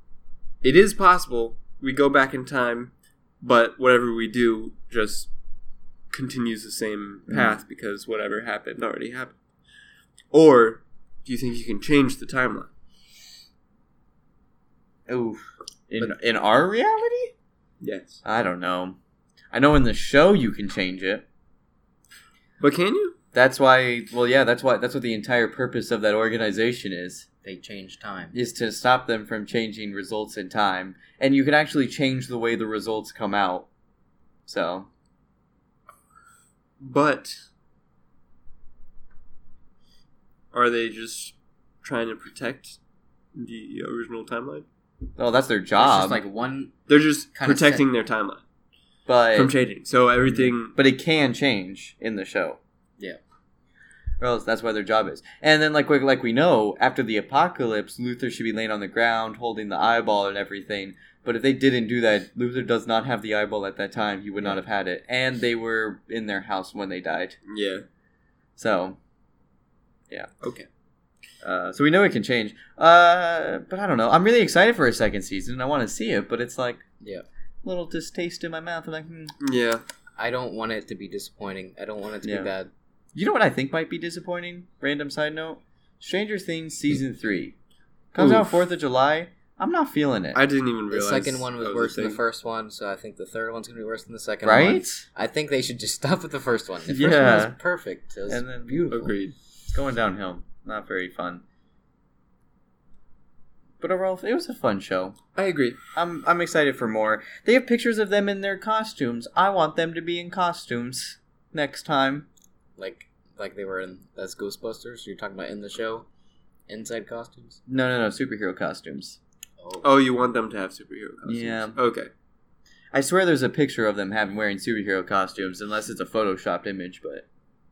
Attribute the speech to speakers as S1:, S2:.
S1: it is possible we go back in time, but whatever we do just continues the same
S2: Mm.
S1: path because whatever happened already happened? Or do you think you can change the timeline?
S2: ooh. In in our reality,
S1: Yes.
S2: I don't know. I know in the show you can change it.
S1: But can you?
S2: That's why. Well, yeah, that's why. That's what the entire purpose of that organization is.
S3: They changed time.
S2: is to stop them from changing results in time, and you can actually change the way the results come out. So
S1: But are they just trying to protect the original timeline?
S2: Oh, that's their
S3: It's
S2: job.
S3: just like one.
S1: They're just
S3: Kinda
S1: protecting their timeline
S2: but
S1: from changing.
S2: Mm-hmm.
S1: So everything
S2: but it can change in the show.
S3: Yeah.
S2: Or else that's why their job is. And then, like we, like we know, after the apocalypse, Luther should be laying on the ground holding the eyeball and everything. But if they didn't do that, Luther does not have the eyeball at that time. He would not have had it. And they were in their house when they died.
S1: Yeah.
S2: So,
S1: Okay.
S2: uh, so we know it can change. Uh, but I don't know. I'm really excited for a second season. and I want to see it, but it's like
S3: Yeah.
S2: little distaste in my mouth. I'm like, hmm.
S1: Yeah.
S3: I don't want it to be disappointing. I don't want it to
S2: Yeah.
S3: be bad.
S2: You know what I think might be disappointing? Random side note: Stranger Things season three comes out
S1: Oof.
S2: Fourth of July. I'm not feeling it.
S1: I didn't even
S3: The
S1: realize
S3: second one was,
S1: that a
S3: worse than the
S1: thing.
S3: first one, so I think the third one's gonna be worse than the second one.
S2: right?
S3: I think they should just stop with the first one. The first
S2: Yeah.
S3: one was perfect. It was
S2: And then-
S3: beautiful.
S1: Agreed.
S2: It's going downhill. Not very fun. But overall, it was a fun show.
S1: I agree.
S2: I'm I'm excited for more. They have pictures of them in their costumes. I want them to be in costumes next time.
S3: Like like they were in that's Ghostbusters. You're talking about in the show, inside costumes.
S2: No, no, no, superhero costumes.
S3: Oh,
S1: Oh, you want them to have superhero costumes?
S2: Yeah.
S1: Okay.
S2: I swear there's a picture of them having wearing superhero costumes, unless it's a photoshopped image, but